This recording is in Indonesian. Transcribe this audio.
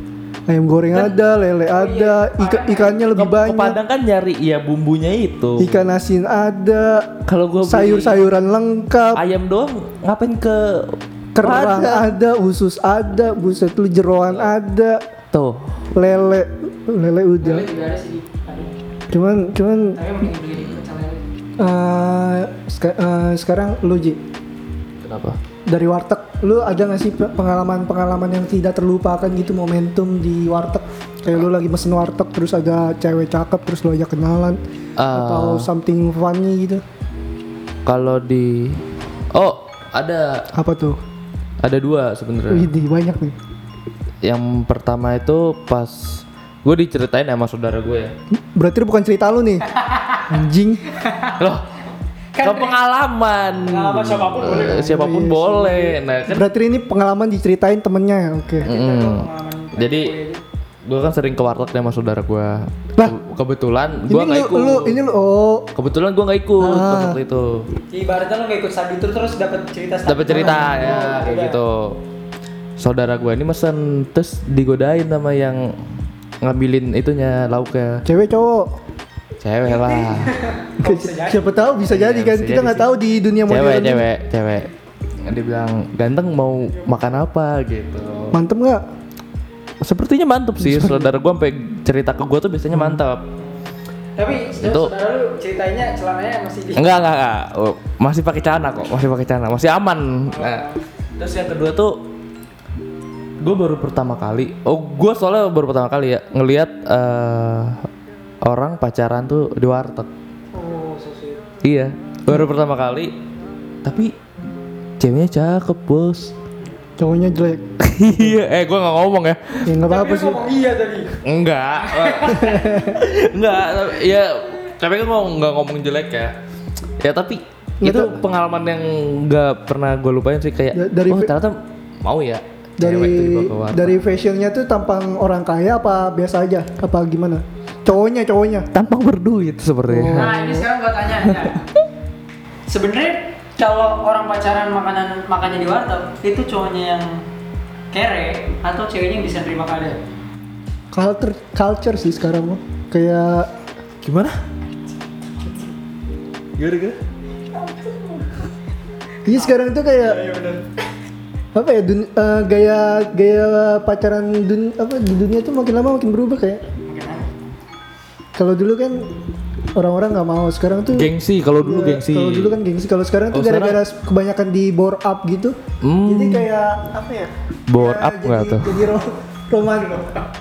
ayam goreng ada lele ada Ika- ikannya ke, lebih ke banyak padang kan nyari ya bumbunya itu ikan asin ada kalau gue sayur-sayuran lengkap ayam doang ngapain ke kerang Padang? ada usus ada buset lu jeroan ada tuh lele lele udah Lele juga ada sih di padang cuman cuman tapi mending beli di pecel lele eh, seka- eh, sekarang lu Ji, kenapa dari warteg lu ada nggak sih pe- pengalaman-pengalaman yang tidak terlupakan gitu momentum di warteg kayak lu lagi mesen warteg terus ada cewek cakep terus lu ajak kenalan Ah. atau something funny gitu kalau di oh ada apa tuh Ada dua sebenarnya. Widih banyak nih Yang pertama itu pas gue diceritain sama saudara gue ya. berarti bukan cerita lu nih anjing Loh, ke pengalaman. Pengalaman siapapun boleh Eh, siapapun boleh. Nah, kan berarti ini pengalaman diceritain temennya oke Mm-mm. pengalaman jadi gue kan sering ke warteg nih sama saudara gue. Lah. Kebetulan gue ini nggak lu, ikut. lu ini lu oh Kebetulan gue nggak ikut Ah. waktu itu. ibaratnya lu nggak ikut sabi tur terus dapat cerita Dapat cerita ya kayak gitu. Saudara gue ini mesen terus digodain sama yang ngambilin itunya lauknya. cewek cowok Cewek lah. siapa tahu bisa jadi Iya, kan bisa kita jadi nggak sih. tahu di dunia cewek modern cewek cewek dia bilang ganteng mau makan apa gitu mantep nggak sepertinya mantep sih saudara gua sampai cerita ke gua tuh biasanya mantap tapi Itu. saudara lu ceritanya celananya masih di enggak enggak, enggak. Oh, masih pakai celana kok masih pakai celana masih aman nah, terus yang kedua tuh gue baru pertama kali oh gue soalnya baru pertama kali ya ngelihat eh, orang pacaran tuh di warteg oh susu iya baru pertama kali tapi ceweknya cakep bos cowoknya jelek iya eh gua nggak ngomong ya ya nggak apa-apa tapi lu sih ngomong iya tadi Enggak. Enggak, ya tapi kan mau nggak ngomong jelek ya. Ya tapi Nggak itu tahu. pengalaman yang nggak pernah gue lupain sih kayak Da- dari oh fe- ternyata mau ya cewek itu dari dibawa keluar dari fashionnya tuh tampang orang kaya apa biasa aja apa gimana cowoknya cowoknya tampang berduit sepertinya Nah ini sekarang gua tanya ya. Sebenarnya kalau orang pacaran makanan makannya di warteg itu cowoknya yang kere atau ceweknya yang bisa terima keadaan? culture culture sih sekarang mah kayak gimana gimana gimana iya sekarang tuh kayak apa ya dun- eh, gaya gaya pacaran dun apa di dunia tuh makin lama makin berubah kayak Mungkin aja. kalau dulu kan orang-orang nggak mau sekarang tuh gengsi kalau dulu Ya, gengsi Kalau dulu kan gengsi. Kalau sekarang tuh Oh, gara-gara kebanyakan di bore up gitu. Hmm. Jadi kayak apa ya? Bore Ya, up nggak jadi- tuh? Jadi ro- roman